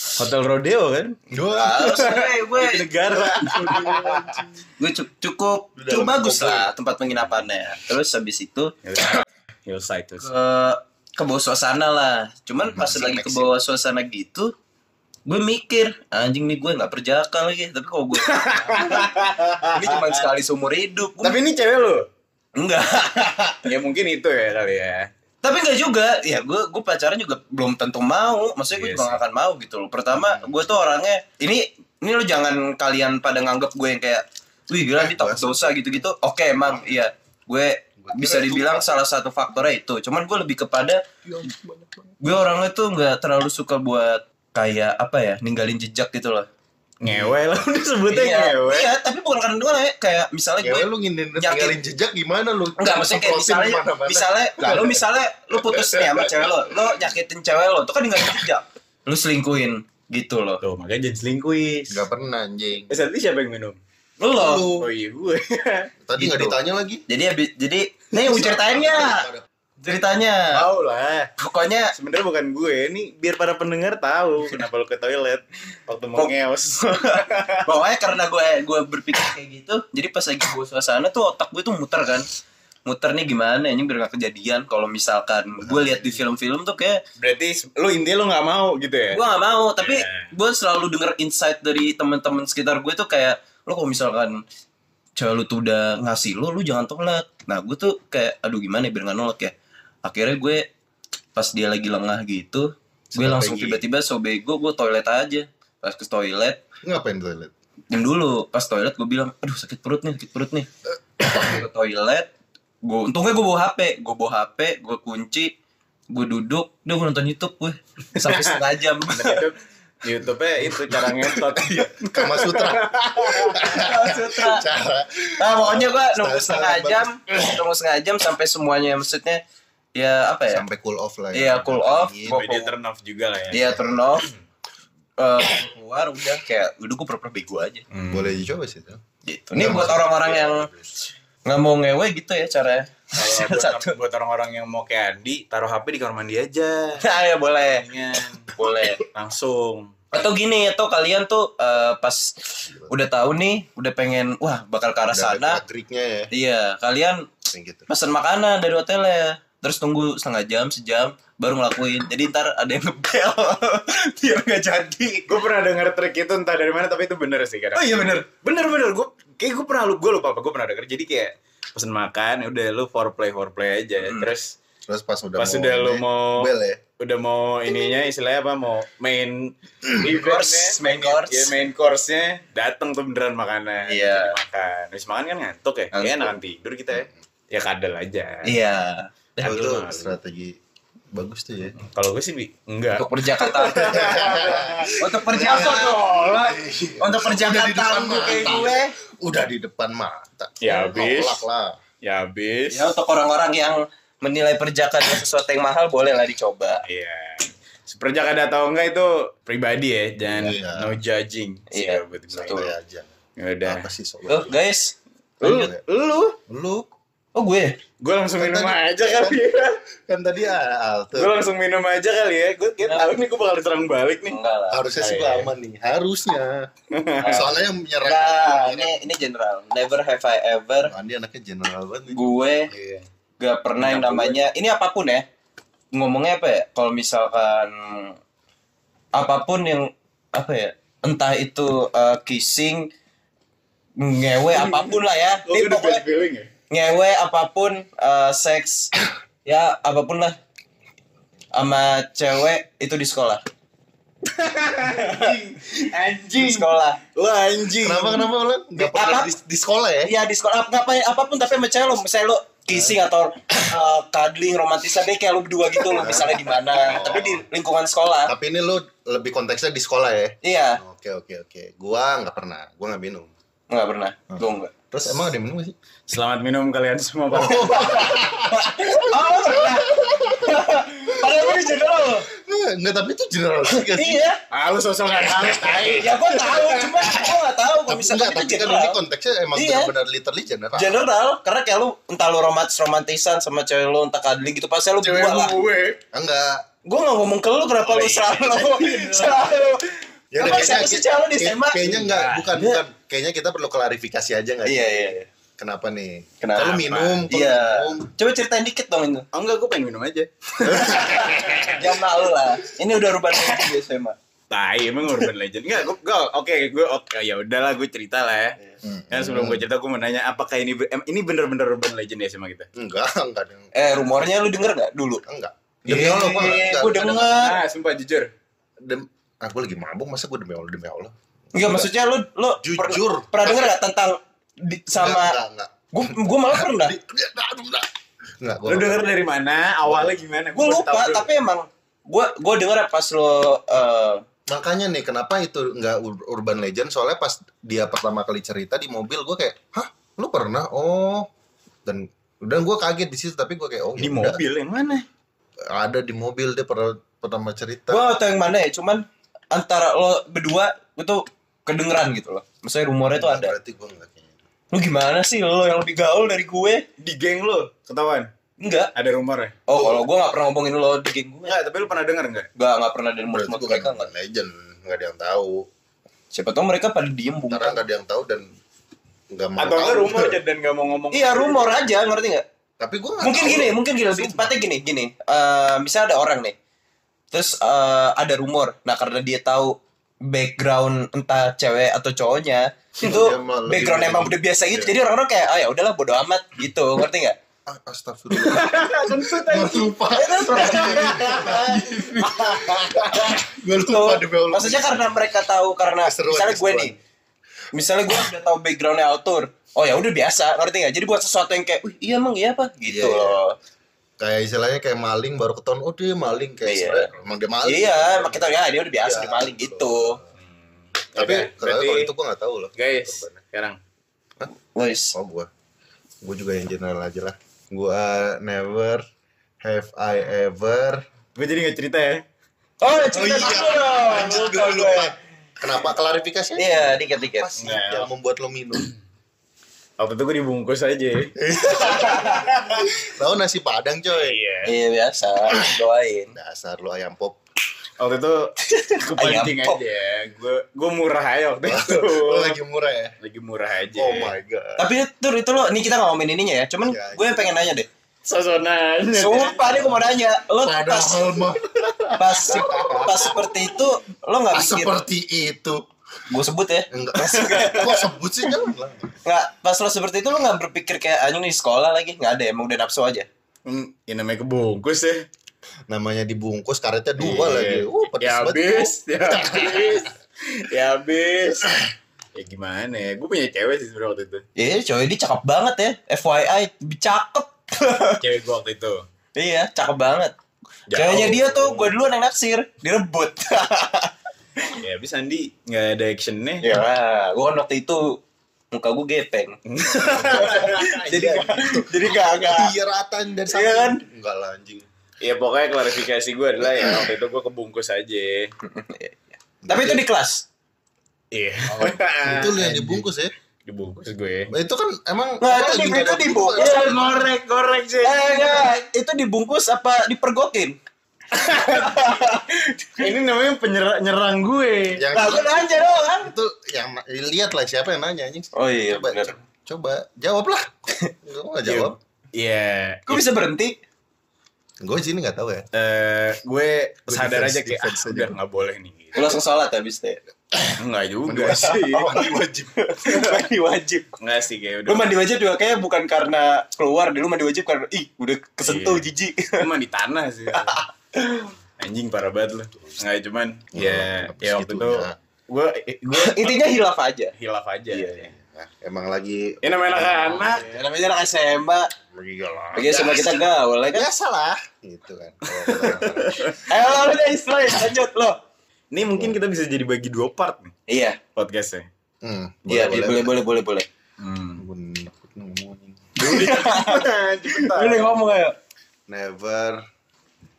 hotel rodeo kan harus gue gue Di negara gue cu- cukup cukup bagus lah tempat penginapannya. Terus habis itu Ya. hillside terus ke ke bawah suasana lah. Cuman pas lagi ke bawah suasana gitu gue mikir anjing nih gue nggak perjaka lagi tapi kalau gue ini cuma sekali seumur hidup Gua- tapi ini cewek lo enggak ya mungkin itu ya kali ya tapi enggak juga ya gue gue pacaran juga belum tentu mau maksudnya gue Iya juga sih. Hmm. gak akan mau gitu loh pertama gue tuh orangnya ini ini lo jangan kalian pada nganggap gue yang kayak wih gila ini takut dosa gitu gitu oke emang iya gue bisa dibilang salah satu faktornya itu cuman gue lebih kepada gue orangnya tuh nggak terlalu suka buat kayak apa ya ninggalin jejak gitu loh ngewe lah udah sebutnya iya, ngewe iya tapi bukan karena gue kayak misalnya Ya gue lu ngindin Yakin. tinggalin jejak gimana lu? ya. Enggak, maksudnya kayak Semprotin misalnya, kemana-mana. misalnya, lalu misalnya lu putus nih sama cewek lo, lo nyakitin cewek lo, itu kan tinggal kerja, lu selingkuhin gitu loh. tuh makanya jadi selingkuis Nggak pernah anjing. eh tadi siapa yang minum Lo. oh iya gue Tadi Gitu. nggak ditanya lagi. Jadi habis- jadi nih gue ceritain ya. Ceritanya. tahu lah Pokoknya sebenarnya bukan gue ini biar para pendengar tahu kenapa lu ke toilet waktu mau Kok- ngeos pokoknya karena gue gue berpikir kayak gitu, jadi pas lagi gue suasana tuh otak gue tuh muter kan. Muter nih gimana ini biar gak kejadian kalau misalkan gue lihat di film-film tuh kayak berarti se- lu intinya lu nggak mau gitu ya gue gak mau tapi Yeah. gue selalu denger insight dari teman-teman sekitar gue tuh kayak lo kalau misalkan cewek lu tuh udah ngasih lo lu jangan tolak nah gue tuh kayak aduh gimana ya biar gak nolak ya akhirnya gue pas dia lagi lengah gitu gue Strategi. langsung tiba-tiba sobego gue toilet aja pas ke toilet Ngapain toilet? diam dulu pas toilet gue bilang aduh sakit perut nih sakit perut nih Pas gua ke toilet gue untungnya gue bawa hp gue bawa hp gue kunci gue duduk udah gue nonton YouTube gue sampai setengah jam YouTube Nah, YouTube-nya itu cara ngentot Iya, Kama Sutra. Sutra. Cara. Nah, pokoknya gua nunggu Style-style setengah yang jam, nunggu setengah jam sampai semuanya maksudnya ya apa ya? Sampai cool off lah Iya, cool off. Dingin. Gua- dia turn off juga lah ya Dia turn off. Eh, keluar udah kayak udah gue pura-pura bego aja Hmm. Boleh dicoba sih tuh. gitu. Iya, Ini buat orang-orang yang nggak mau ngewe gitu ya caranya. Kalau buat- Satu. buat orang-orang yang mau kayak Andi taruh HP di kamar mandi aja Nah, ya boleh, Jangan. boleh. langsung Atau gini, atau kalian tuh eh, pas udah tahu nih, udah pengen wah bakal ke arah sana. Griknya ya. Iya, kalian Kayak gitu. pesan makanan dari hotelnya terus tunggu setengah jam sejam baru ngelakuin jadi ntar ada yang ngebel dia nggak jadi gue pernah denger trik itu entah dari mana tapi itu bener sih kadang oh iya bener bener bener gue kayak gue pernah lu gue lupa apa gue pernah denger jadi kayak pesen makan ya udah lu foreplay foreplay aja Hmm. terus Terus pas udah pas udah lu mau eh. bel ya. udah mau ininya istilahnya apa mau main eventnya, main Hmm. course. ya main course-nya datang tuh beneran makanan Iya. Jadi makan habis makan kan ngantuk ya Ngantuk. kayaknya enakan tidur kita ya ya kadal aja iya Ya, Oh, lu itu malu. strategi bagus tuh ya. kalau gue sih Bi, enggak untuk Iya. perjakatan untuk perjakatan untuk Udah perjakatan di depan kayak mata. gue Udah di depan mata. Ya, habis. Tolak lah. ya habis ya untuk orang-orang yang menilai perjakannya sesuatu yang mahal boleh lah dicoba Iya. Seperjak ada atau enggak itu pribadi ya, jangan Iya. no judging. Iya, buat gue. betul. Santai aja. Ya udah. Apa sih ya. sobat? oh guys Lu, lu, Lu oh gue gue langsung minum Kan Tadi- aja kali ya. kan tadi al Gue langsung minum aja kali ya. Gue kayak tahu nih gue bakal diserang balik nih. enggak lah harusnya sih Iya. gua aman nih harusnya soalnya yang menyerang Nah, ini ini general never have I ever Andi anaknya general banget nih. gue Iya. gak pernah yang namanya ini apapun ya ngomongnya apa ya kalau misalkan apapun yang apa ya entah itu eh, kissing ngewe apapun lah ya Lu ini udah pokoknya bad feeling ya? ngewe apapun eh, seks ya apapun lah sama cewek itu di sekolah di Anjing. sekolah Lu anjing. kenapa kenapa ulan nggak Apa? pernah di, di sekolah ya Iya di sekolah apa ngapain apapun tapi sama cewek lo misalnya lo kissing atau eh, cuddling romantis tapi kayak lo berdua gitu lo misalnya di mana tapi di lingkungan sekolah tapi ini lu lebih konteksnya di sekolah ya iya oke oke oke gua nggak pernah gua nggak minum Hmm. nggak pernah gue nggak Terus emang ada yang minum gak sih? Selamat minum kalian semua Pak. Oh, pernah. Padahal gue di general loh. Nggak, nggak, tapi itu general sih gak sih? Iya. Ah lu sosok gak tahu tai. Iya. Ya gue tahu, cuma gue gak tahu kalau Tapi misalnya enggak, itu tapi kan ini general. konteksnya emang Iya. benar-benar literally general. General, karena kayak lu entah lu romantis romantisan sama cewek lu entah kadling gitu pasti lu Cewek buat lah. gue. Enggak. Gue gak ngomong ke lu kenapa lu selalu selalu. Iya. Ya udah, Apa siapa sih cewek lu di kayak- SMA? Kayaknya enggak, Enggak. bukan, bukan. Kayaknya kita perlu klarifikasi aja enggak sih? Nah. Iya iya. iya. Kenapa nih? Kenapa? Kalau minum, kalau Nah, Iya. minum. Coba ceritain dikit dong itu. Oh enggak, gue pengen minum aja. Jangan malu lah. Ini udah rubah di SMA. Tai, emang urban legend. Enggak, gue, gue- oke, gue oke ya udahlah gue cerita lah ya. Kan sebelum gue cerita gue mau nanya apakah ini be- em- ini bener-bener urban legend ya sama kita? Enggak, enggak. ada yang- Eh, rumornya lu denger gak dulu? Enggak. Iya, Demi Allah, gua enggak- enggak. Gue denger. Ah, sumpah jujur. Dem aku lagi mabuk, masa gue demi Allah, demi Allah. Enggak, maksudnya lu lu Jujur. pernah- pernah denger gak tentang di- sama Enggak, enggak. gue gue malah pernah. Enggak, aduh, enggak. Enggak, gue Lu denger dari mana? Awalnya gimana? Gue mau tahu lupa, dulu. tapi emang gue gue denger ya pas lo eh, Makanya nih kenapa itu nggak ur- urban legend soalnya pas dia pertama kali cerita di mobil gue kayak hah lu pernah oh dan dan gue kaget di situ tapi gue kayak oh di ya udah. mobil yang mana? ada di mobil dia pernah pertama cerita gue atau yang mana ya? Cuman antara lo berdua itu kedengeran gitu loh. Maksudnya rumornya itu ada. berarti gue nggak kayaknya Lu gimana sih lo yang lebih gaul dari gue? Di geng lu, ketahuan. Enggak. Ada rumor ya? Oh, kalau gue gak pernah ngomongin lo di geng gue. Enggak, tapi lu pernah denger enggak? Gak, gak pernah dari mulut berarti mulut bukan mereka. urban legend nggak ada yang tahu Siapa tau mereka pada diem bung. karena nggak ada yang tahu dan nggak mau Atau enggak tahu. rumor aja dan enggak mau ngomong. Iya rumor aja ngerti nggak? tapi gue nggak Mungkin tahu. gini, mungkin gini lebih tepatnya gini, gini. Eh misalnya ada orang nih, terus eh, ada rumor. Nah karena dia tahu background entah cewek atau cowoknya itu Iya, Dia malah lebih background emang udah biasa gitu. Jadi orang-orang kayak, ah ya udahlah bodo amat gitu, ngerti nggak? Ah, astagfirullah Iya, Kentut gue lupa Ya, gue lupa demi Allah Maksudnya karena mereka tahu karena Keseruan, misalnya gue keseruan. nih, misalnya gue udah tahu backgroundnya autor. Oh ya udah biasa, ngerti nggak? Jadi buat sesuatu yang kayak, wih iya emang iya apa Iya, gitu iya. loh. kayak istilahnya kayak maling baru ketahuan oh dia maling kayak Iya. sebenarnya emang dia maling Iya, emang kita ya dia udah biasa gitu. Iya. dia maling gitu. tapi Oke, Iya. kalau berarti- kalau itu gua nggak tahu loh Guys, nah, sekarang Wes. oh gua gua juga yang general aja lah gua never have I ever gue jadi nggak cerita ya. Oh, iya. ada cerita dulu dong. Anjing, Lupa gua gue. lupa. kenapa klarifikasi ya. Iya, dikit-dikit. apa sih Nggak. yang membuat lo minum Waktu itu gue dibungkus aja. tahu nasi padang coy Iya. Iya biasa, doain. dasar lo ayam pop Waktu itu kepancing Ayam pop. aja. Gue gue murah aja waktu itu. lo lagi murah ya lagi murah aja. Iya. oh my god Tapi itu itu lo, ini kita nggak ngomongin ininya ya. Cuman Iya, gue yang pengen nanya deh. Sosonan. Sumpah nih gue mau nanya, lo pas padahal mah pas pas seperti itu lo nggak mikir? seperti itu Gue sebut ya. enggak kok sebut sih jangan lah Nggak, pas lo seperti itu lo nggak berpikir kayak anjing nih di sekolah lagi nggak ada emang udah nafsu aja. Hmm, ya namanya kebungkus ya. namanya dibungkus karetnya dua Iya. lagi. Uh, pedes ya banget. habis, ya habis. ya habis. Ya gimana ya? Gue punya cewek sih sebenernya waktu itu. Iya, cowok ini cakep banget ya. FYI, cakep. Cewek gue waktu itu. iya, cakep banget. Jauh. Ceweknya dia tuh gue duluan yang naksir, direbut. Ya habis Andi nggak ada actionnya. Iya. Ya, gue kan waktu itu muka gue gepeng. jadi gitu. Iya, gak, jadi gak, gak. Iya rataan dari sana. Iya kan? Enggak lah anjing. Ya pokoknya klarifikasi gue adalah ya waktu itu gue kebungkus aja. Tapi itu di kelas. Iya. Nah, ya. Itu lu yang dibungkus ya. dibungkus gue. Nah, Itu kan emang Nah, itu emang di- lagi itu ada dibungkus. Iya. bungkus. gorek gorek sih. Eh, enggak, itu dibungkus apa dipergokin? Ini namanya penyerang nyerang gue. Yang Nah, gue nanya doang. itu yang lihat lah siapa yang nanya anjing. Oh iya, Coba bener. co- coba jawab lah. Gue nggak jawab. Iya. Gue bisa berhenti? Iya. Gue sini nggak tahu ya. Eh, gue Gue sadar defense- aja kayak ah, defense aja. udah nggak boleh nih. Gitu. Gue langsung sholat habis itu ya. Enggak juga sih. Mandi wajib. mandi wajib. Enggak sih kayak udah. Lu mandi wajib juga kayaknya bukan karena keluar, dulu mandi wajib karena, ih, udah kesentuh, Iya. jijik. Cuman di tanah sih. Anjing parah banget lu. Enggak cuman Iya, ya Nggak, ya waktu itu segitunya. gue gue Intinya hilaf aja. hilaf aja. Iya, Ya. Nah, emang lagi Ini namanya anak-anak. Ya, namanya anak SMA. Iya lah. Oke, sama kita gaul, ya kan? Biasa lah. Gitu kan. Kalau kata- Ayo, lo udah Islam, lanjut, lo. Ini mungkin kita bisa jadi bagi dua part nih Iya, podcastnya. Hmm, iya, boleh, boleh, boleh, boleh. Hmm. Bun- Cepetan. Lu udah ngomong ya? Never